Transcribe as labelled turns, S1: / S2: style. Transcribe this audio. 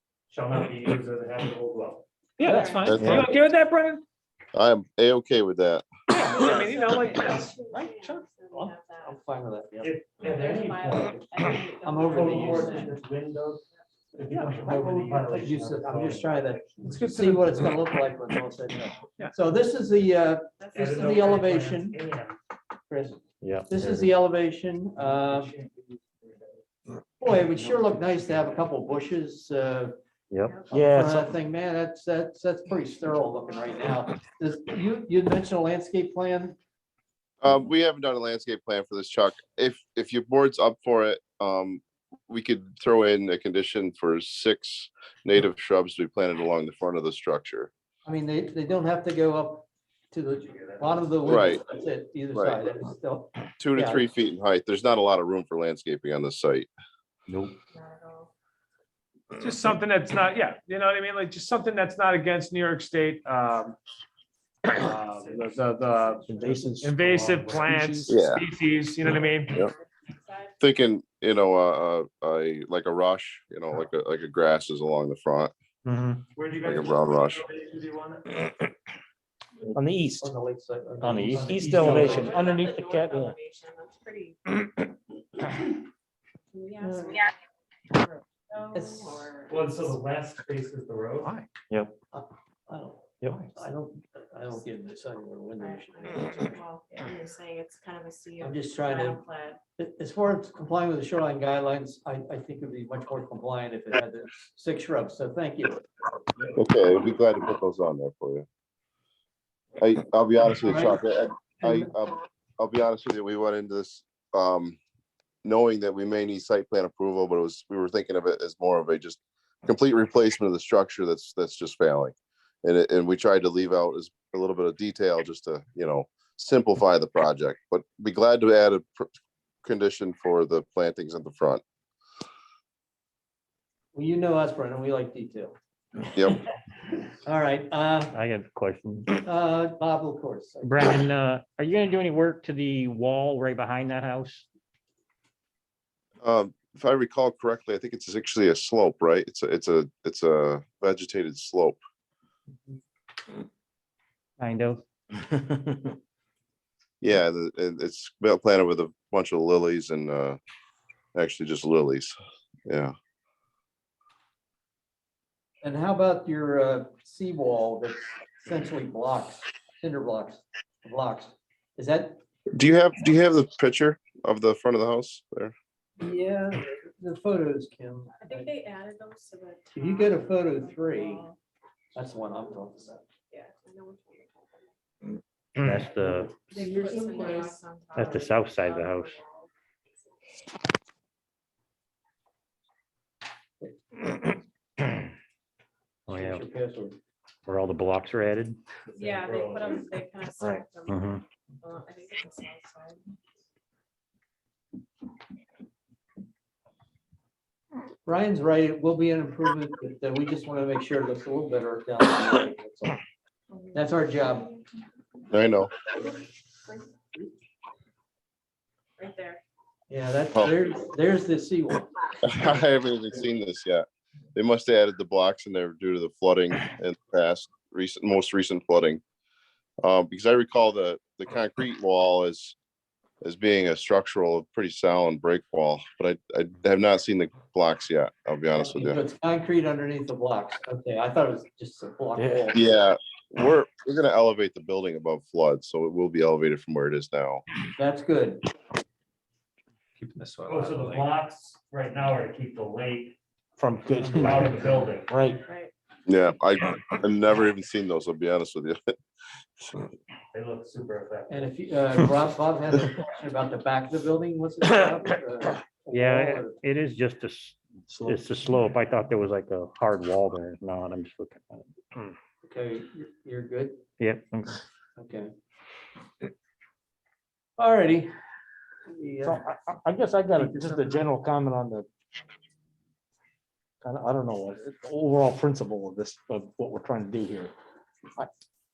S1: shall not be used as a habitable dwelling.
S2: Yeah, that's fine.
S3: That's
S2: You
S3: fine.
S2: okay with that, Brendan?
S3: I am A-OK with that.
S2: Yeah, I mean, you know, like, right, sure.
S4: I'm fine with that, yeah.
S1: If at any point,
S4: I'm over the
S1: code
S4: use.
S1: ordinance, windows. it
S2: Yeah,
S1: becomes a
S4: I'm over the use.
S1: violation
S4: Use
S1: of
S4: it.
S1: the
S4: I'm just
S1: zoning.
S4: trying to
S2: It's good
S4: Let's
S2: to
S4: see
S2: know.
S4: what it's gonna look like when it's all said and
S2: Yeah.
S4: done. So this is the, uh,
S1: Add
S4: This is
S1: it
S4: the
S1: over plans
S4: elevation.
S1: and-
S4: Chris,
S5: Yeah.
S4: this is the elevation. Uh, boy, it would sure look nice to have a couple bushes, uh,
S5: Yeah,
S4: front of
S5: it's-
S4: that thing, man, that's, that's, that's pretty sterile looking right now. Does, you, you mentioned a landscape plan?
S3: Um, we haven't done a landscape plan for this, Chuck. If, if your board's up for it, um, we could throw in a condition for six native shrubs to be planted along the front of the structure.
S4: I mean, they, they don't have to go up to the bottom of the
S3: Right.
S4: woods, that's it, either
S3: Right.
S4: side, it's still,
S3: Two to
S4: Yeah.
S3: three feet in height. There's not a lot of room for landscaping on this site.
S5: nope.
S2: Just something that's not, yeah, you know what I mean? Like, just something that's not against New York State, um, uh, the, the- the
S5: Invasive.
S2: invasive plants,
S3: Yeah.
S2: species, you know what I mean?
S3: Thinking, you know, uh, uh, I, like a rush, you know, like a, like a grass is along the front.
S5: Mhm.
S1: Where do you
S3: Like
S1: guys?
S3: a brown rush.
S1: Do you want it?
S5: On the east,
S4: on the lake side.
S5: on the east,
S1: east
S5: east
S1: elevation.
S5: elevation, underneath the cat. yeah.
S6: Yeah.
S4: It's-
S1: Well, so the last space is the road.
S2: Why?
S4: I don't,
S5: Yep.
S4: I don't, I don't get this, I don't know when they should.
S6: You're saying it's kind of a sea
S4: I'm
S6: of
S4: just trying to.
S6: brown plant.
S4: A- As far as complying with the shoreline guidelines, I, I think it'd be much more compliant if it had the six shrubs, so thank you.
S3: Okay, I'd be glad to put those on there for you. I, I'll be honest with you, Chuck, I- I,
S4: And-
S3: um, I'll be honest with you, we went into this, um, knowing that we may need site plan approval, but it was, we were thinking of it as more of a just complete replacement of the structure that's, that's just failing. And, it- and we tried to leave out as a little bit of detail just to, you know, simplify the project, but be glad to add a pr- condition for the plantings at the front.
S4: Well, you know us, Brendan, we like detail.
S3: Yep.
S4: All right, uh,
S7: I got a question.
S4: uh, Bob, of course.
S7: Brandon, uh, are you gonna do any work to the wall right behind that house?
S3: Um, if I recall correctly, I think it's actually a slope, right? It's a, it's a, it's a vegetated slope.
S7: Kind of.
S3: Yeah, the- and it's well planted with a bunch of lilies and uh actually just lilies. Yeah.
S4: And how about your, uh, seawall that's essentially blocks, cinder blocks, blocks? Is that,
S3: Do you have, do you have the picture of the front of the house there?
S4: yeah, the photos, Kim.
S6: I think they added those to the.
S4: If you go to
S6: top
S4: photo
S6: of the
S4: three-
S6: wall.
S4: That's the one I'm talking about.
S6: Yeah. I know which one you're talking about.
S1: Hmm.
S5: Mm.
S7: That's the,
S6: They
S8: Here's
S6: put
S8: some
S6: some
S8: place.
S6: rocks on top
S7: that's the
S6: of
S7: south side of the
S6: top
S7: house.
S6: wall.
S7: Oh, yeah,
S4: Here's your password.
S7: where all the blocks were added.
S6: Yeah, they put them, they kind of.
S5: Right.
S7: Mhm.
S6: I think it's the south side.
S4: Ryan's right, it will be an improvement, but then we just want to make sure it looks a little better down. the line, that's all. That's our job.
S3: I know.
S6: Right there.
S4: Yeah, that,
S3: Oh.
S4: there's, there's the seawall.
S3: I haven't even seen this yet. They must have added the blocks in there due to the flooding and past recent, most recent flooding. Uh, because I recall the, the concrete wall as, as being a structural, pretty sound break wall, but I, I have not seen the blocks yet, I'll be honest with you.
S4: It's concrete underneath the blocks. Okay, I thought it was just a block
S5: Yeah.
S4: wall.
S3: Yeah, we're, we're gonna elevate the building above flood, so it will be elevated from where it is now.
S4: That's good.
S2: Keeping this one.
S1: Oh, so the blocks right now are to keep the lake
S5: From.
S1: out of the building.
S5: Right,
S6: Right.
S3: Yeah, I, I've never even seen those, I'll be honest with you.
S1: They look super effective.
S4: And if you, uh, Rob, Bob had a question about the back of the building, what's it about? Uh,
S7: Yeah,
S4: wall or-
S7: it is just a, s- it's a slope. I thought there was like a hard wall there. No, I'm just looking at it.
S4: Okay, you're- you're good,
S7: Yep. I'm-
S4: okay. Alrighty. We,
S5: So
S4: uh,
S5: I, I- I guess I got a- just a general comment on the. I don't, I don't know, what the overall principle of this, of what we're trying to do here. I-